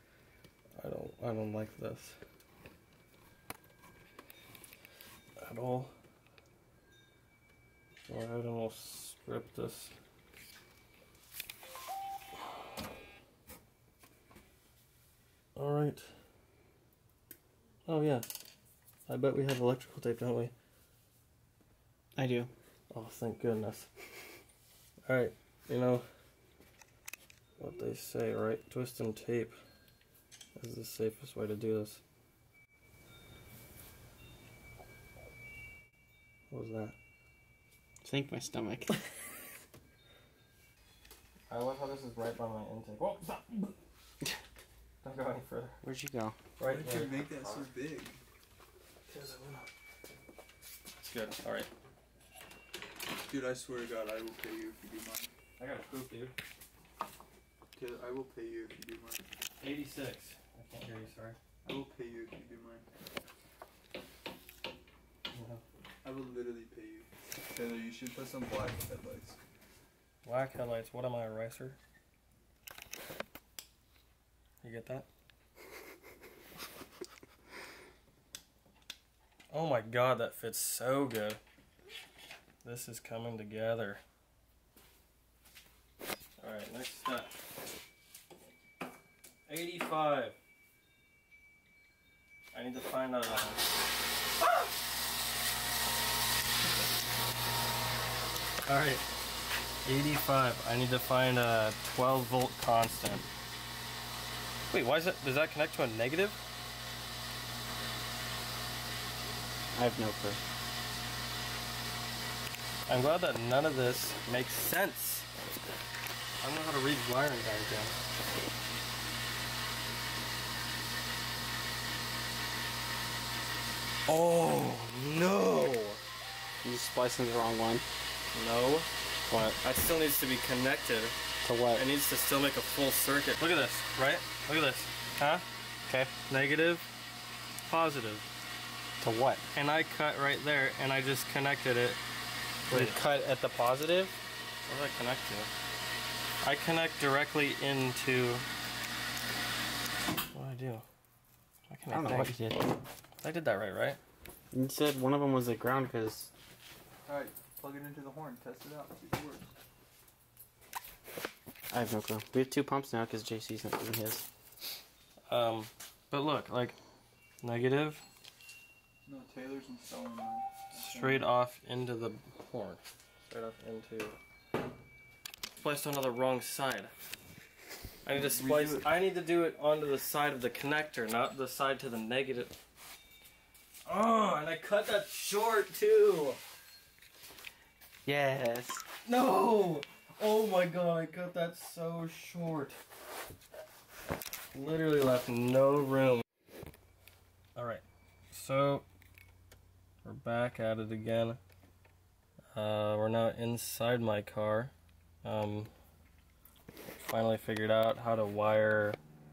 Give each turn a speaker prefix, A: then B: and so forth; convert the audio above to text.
A: I don't I don't like this. At all. Ahead and we'll strip this. Alright. Oh yeah. I bet we have electrical tape, don't we?
B: I do.
A: Oh, thank goodness. Alright, you know what they say, right? Twist and tape is the safest way to do this. What was that?
B: Think my stomach.
A: I love how this is right by my intake. Whoa, stop! Don't go any further.
B: Where'd you go?
A: Right
C: Why did
A: here.
C: you make that so big?
A: It's good. Alright.
C: Dude, I swear to God, I will pay you if you do mine.
A: I gotta poop, dude.
C: Dude, I will pay you if you do mine.
A: 86. I can't hear you, sorry.
C: I will pay you if you do mine. I will literally pay you. Taylor, you should put some black headlights.
A: Black headlights. What am I, a racer? Get that? Oh my god, that fits so good. This is coming together. Alright, next step. 85. I need to find a. Alright. 85. I need to find a 12 volt constant. Wait, why is that? Does that connect to a negative?
B: I have no clue.
A: I'm glad that none of this makes sense. I don't know how to read wiring diagrams. Oh no!
B: You spliced in the wrong one.
A: No,
B: What?
A: that still needs to be connected.
B: To what?
A: It needs to still make a full circuit. Look at this, right? Look at this. Huh?
B: Okay.
A: Negative, positive.
B: To what?
A: And I cut right there and I just connected it.
B: You
A: Wait,
B: cut at the positive?
A: what did I connect to? I connect directly into. What did I do? I,
B: I don't know what you did.
A: I did that right, right?
B: You said one of them was the ground because
C: Alright, plug it into the horn, test it out, see if it works.
B: I have no clue. We have two pumps now because JC's not doing his.
A: Um, but look, like, negative,
C: No, Taylor's installing mine.
A: straight off into the horn. Straight off into. Spliced onto the wrong side. I need to splice. I need to do it onto the side of the connector, not the side to the negative. Oh, and I cut that short too.
B: Yes.
A: No! Oh my god, I cut that so short. Literally left no room. Alright, so we're back at it again. Uh, we're now inside my car. Um, finally figured out how to wire